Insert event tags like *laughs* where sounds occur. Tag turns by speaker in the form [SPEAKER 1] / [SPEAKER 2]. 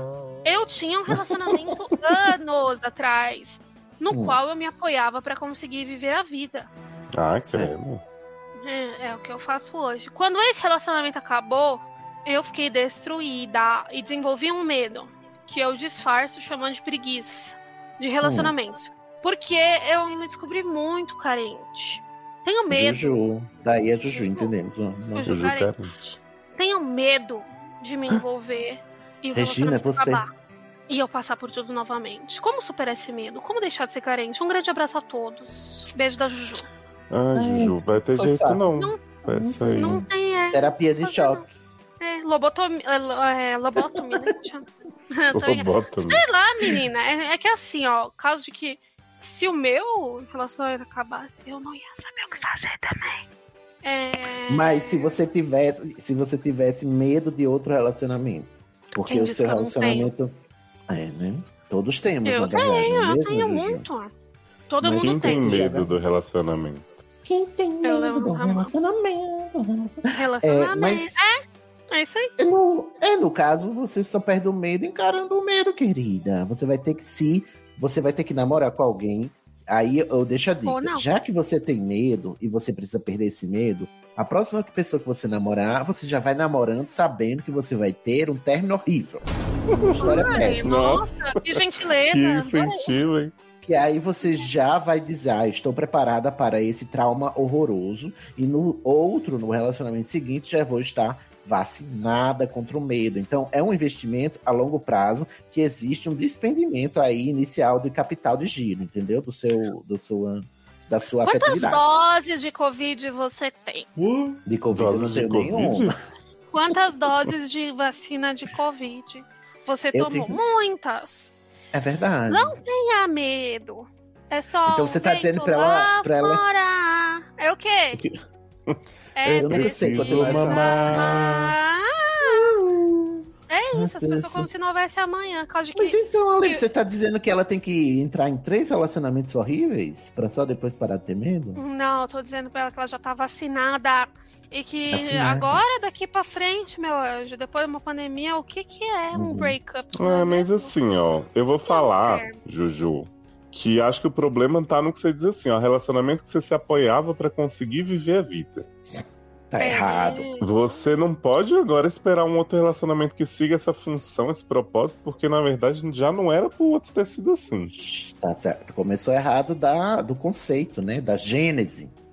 [SPEAKER 1] Eu tinha um relacionamento anos atrás, no
[SPEAKER 2] Hum.
[SPEAKER 1] qual eu me apoiava pra conseguir viver a vida.
[SPEAKER 3] Ah, credo.
[SPEAKER 1] É, é o que eu faço hoje. Quando esse relacionamento acabou, eu fiquei destruída e desenvolvi um medo que eu disfarço chamando de preguiça de relacionamentos. Porque eu me descobri muito carente. Tenho medo.
[SPEAKER 2] Juju. Daí é Juju, entendemos. Vamos, vamos.
[SPEAKER 1] Juju
[SPEAKER 3] Juju
[SPEAKER 1] Karen.
[SPEAKER 3] carente.
[SPEAKER 1] Tenho medo de me envolver e o
[SPEAKER 2] Regina,
[SPEAKER 1] relacionamento
[SPEAKER 2] você.
[SPEAKER 1] acabar. E eu passar por tudo novamente. Como superar esse medo? Como deixar de ser carente? Um grande abraço a todos. Beijo da Juju.
[SPEAKER 3] Ai, Juju, vai ter
[SPEAKER 2] Foi
[SPEAKER 3] jeito
[SPEAKER 2] fácil.
[SPEAKER 3] não.
[SPEAKER 1] Não-
[SPEAKER 3] Vai sair.
[SPEAKER 1] Não tem essa.
[SPEAKER 2] Terapia de choque.
[SPEAKER 1] É, lobotomia. É, lo- é, lobotomia, né?
[SPEAKER 2] *laughs*
[SPEAKER 1] que chama? Eu tô engan-
[SPEAKER 3] Bota,
[SPEAKER 1] Sei lá, menina. É, é que assim, ó, caso de que se o meu relacionamento acabasse, eu não ia saber o que fazer também. É...
[SPEAKER 2] Mas se você tivesse, se você tivesse medo de outro relacionamento, porque
[SPEAKER 1] Quem
[SPEAKER 2] o
[SPEAKER 1] disse
[SPEAKER 2] seu
[SPEAKER 1] que eu não
[SPEAKER 2] relacionamento é, né? Todos temos,
[SPEAKER 1] Eu
[SPEAKER 2] na verdade, não é
[SPEAKER 1] Eu
[SPEAKER 2] mesmo,
[SPEAKER 1] tenho
[SPEAKER 2] Juju?
[SPEAKER 1] muito. Todo
[SPEAKER 2] Mas
[SPEAKER 3] Quem
[SPEAKER 1] mundo
[SPEAKER 3] tem
[SPEAKER 1] tem.
[SPEAKER 3] medo do relacionamento?
[SPEAKER 2] Quem tem medo
[SPEAKER 1] levo
[SPEAKER 2] do
[SPEAKER 1] na mão.
[SPEAKER 2] relacionamento?
[SPEAKER 1] Relacionamento.
[SPEAKER 2] É, mas
[SPEAKER 1] É isso aí.
[SPEAKER 2] é no, é no caso você só perde o medo encarando o medo, querida. Você vai ter que se, você vai ter que namorar com alguém. Aí eu deixo a dica.
[SPEAKER 1] Ou não.
[SPEAKER 2] Já que você tem medo e você precisa perder esse medo, a próxima pessoa que você namorar, você já vai namorando sabendo que você vai ter um término horrível. Uma história
[SPEAKER 1] Ai,
[SPEAKER 2] péssima.
[SPEAKER 1] nossa, que gentileza.
[SPEAKER 2] *laughs*
[SPEAKER 3] Que incentivo, hein?
[SPEAKER 2] Que aí você já vai dizer, ah, estou preparada para esse trauma horroroso. E no outro, no relacionamento seguinte, já vou estar vacinada contra o medo. Então, é um investimento a longo prazo que existe um despendimento aí inicial de capital de giro, entendeu? Do seu, do seu, da sua
[SPEAKER 1] Quantas
[SPEAKER 2] afetividade.
[SPEAKER 1] doses de Covid você tem?
[SPEAKER 2] De Covid eu não
[SPEAKER 3] Doses de
[SPEAKER 2] tenho
[SPEAKER 3] Covid?
[SPEAKER 2] nenhuma.
[SPEAKER 1] Quantas doses de vacina de Covid você
[SPEAKER 2] Eu
[SPEAKER 1] tomou?
[SPEAKER 2] tenho-
[SPEAKER 1] Muitas.
[SPEAKER 2] É verdade.
[SPEAKER 1] Não tenha medo. É só.
[SPEAKER 2] Então você tá
[SPEAKER 1] vem
[SPEAKER 2] dizendo pra
[SPEAKER 1] tomar
[SPEAKER 2] ela- pra ela-
[SPEAKER 1] fora. É o quê? É
[SPEAKER 2] Eu não sei
[SPEAKER 1] preciso
[SPEAKER 2] continuar essa-
[SPEAKER 1] amar. É isso, as pessoas como se não houvesse amanhã. Causa de que...
[SPEAKER 2] Uhum. Mas então, Alex,
[SPEAKER 1] se-
[SPEAKER 2] você tá dizendo que ela tem que entrar em três relacionamentos horríveis pra só depois parar de ter medo?
[SPEAKER 1] Não, eu tô dizendo pra ela que ela já tá vacinada. E que
[SPEAKER 2] Vacinada.
[SPEAKER 1] agora, daqui pra frente, meu anjo, depois de uma pandemia, o que que é
[SPEAKER 2] Uhum.
[SPEAKER 1] um breakup?
[SPEAKER 3] Ah, mas assim, ó, eu vou falar, Juju, que acho que o problema tá no que você diz assim, ó, relacionamento que você se apoiava pra conseguir viver a vida.
[SPEAKER 1] É.
[SPEAKER 2] Tá
[SPEAKER 1] *laughs*
[SPEAKER 2] errado.
[SPEAKER 3] Você não pode agora esperar um outro relacionamento que siga essa função, esse propósito, porque na verdade já não era pro outro ter sido assim.
[SPEAKER 2] Tá certo. Começou errado da, do conceito, né? Da gênese.